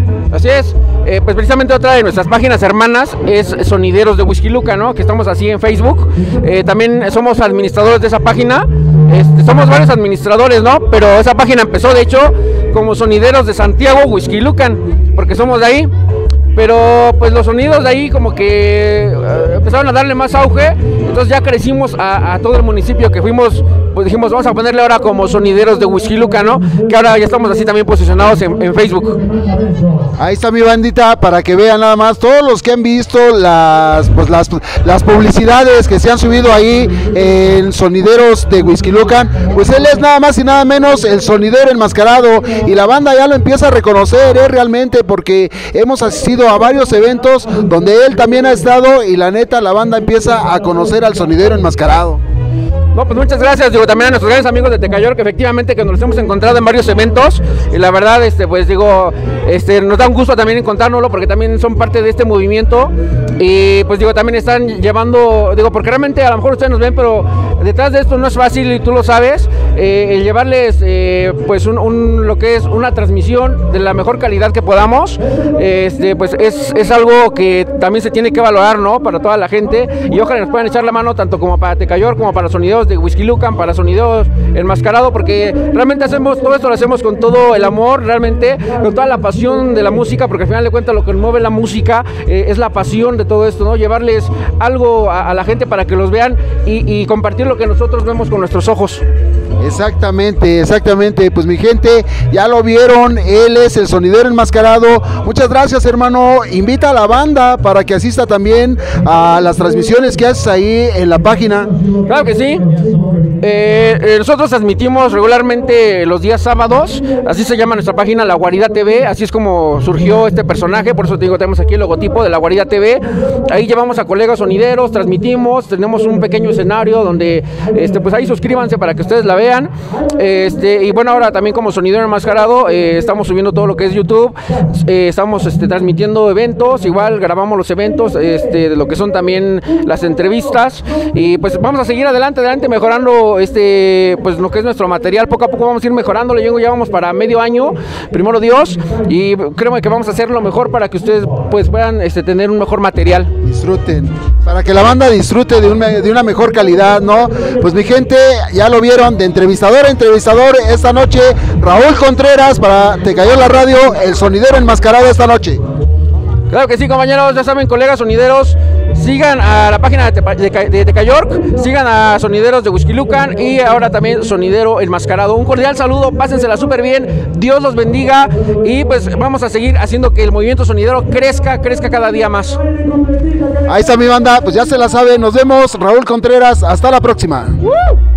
Así es. Eh, pues precisamente otra de nuestras páginas hermanas es Sonideros de Whisky Luca, ¿no? Que estamos así en Facebook. Eh, también somos administradores de esa página. Este, somos varios administradores, ¿no? Pero esa página empezó, de hecho, como Sonideros de Santiago Whisky Lucan, porque somos de ahí pero pues los sonidos de ahí como que eh, empezaron a darle más auge, entonces ya crecimos a, todo el municipio que fuimos, pues dijimos vamos a ponerle ahora como sonideros de Whisky Luca, ¿no? Que ahora ya estamos así también posicionados en, Facebook. Ahí está mi bandita para que vean nada más todos los que han visto las pues las, las publicidades que se han subido ahí en sonideros de Whisky Lucan, pues él es nada más y nada menos el sonidero enmascarado y la banda ya lo empieza a reconocer ¿eh? realmente porque hemos asistido a varios eventos donde él también ha estado y la neta la banda empieza a conocer al sonidero enmascarado. No, pues muchas gracias, digo, también a nuestros grandes amigos de Tecayor, que efectivamente que nos hemos encontrado en varios eventos, y la verdad, este, pues digo, este, nos da un gusto también encontrárnoslo, porque también son parte de este movimiento, y pues digo, también están llevando, digo, porque realmente a lo mejor ustedes nos ven, pero detrás de esto no es fácil, y tú lo sabes, eh, el llevarles, eh, pues, un, lo que es una transmisión de la mejor calidad que podamos, este, pues es, es algo que también se tiene que valorar, ¿no? Para toda la gente, y ojalá nos puedan echar la mano tanto como para Tecayor, como para sonidos de Whisky Lucan, para sonidos enmascarado, porque realmente hacemos todo esto lo hacemos con todo el amor, realmente, con toda la pasión de la música, porque al final de cuentas lo que mueve la música eh, es la pasión de todo esto, ¿no? Llevarles algo a, la gente para que los vean y compartir lo que nosotros vemos con nuestros ojos. Exactamente, exactamente. Pues mi gente, ya lo vieron, él es el sonidero enmascarado. Muchas gracias, hermano. Invita a la banda para que asista también a las transmisiones que haces ahí en la página. Claro que sí. Eh, eh, nosotros transmitimos regularmente los días sábados, así se llama nuestra página La Guarida TV, así es como surgió este personaje, por eso te digo, tenemos aquí el logotipo de La Guarida TV. Ahí llevamos a colegas sonideros, transmitimos, tenemos un pequeño escenario donde, este, pues ahí suscríbanse para que ustedes la vean. Este, y bueno, ahora también como sonidero enmascarado, eh, estamos subiendo todo lo que es YouTube, eh, estamos este, transmitiendo eventos, igual grabamos los eventos, este, de lo que son también las entrevistas, y pues vamos a seguir adelante, adelante, mejorando este, pues lo que es nuestro material, poco a poco vamos a ir mejorando, ya vamos para medio año, primero Dios, y creo que vamos a hacer lo mejor para que ustedes pues puedan este, tener un mejor material. Disfruten, para que la banda disfrute de, de una mejor calidad, ¿no? Pues mi gente, ya lo vieron, de entrevistador a entrevistador, esta noche Raúl Contreras para Te Cayó la Radio, el sonidero enmascarado esta noche. Claro que sí, compañeros, ya saben, colegas sonideros, sigan a la página de, Tecayork, sigan a Sonideros de Whisky Lucan y ahora también Sonidero Enmascarado. Un cordial saludo, pásensela súper bien, Dios los bendiga y pues vamos a seguir haciendo que el movimiento sonidero crezca, crezca cada día más. Ahí está mi banda, pues ya se la sabe, nos vemos, Raúl Contreras, hasta la próxima. ¡Uh!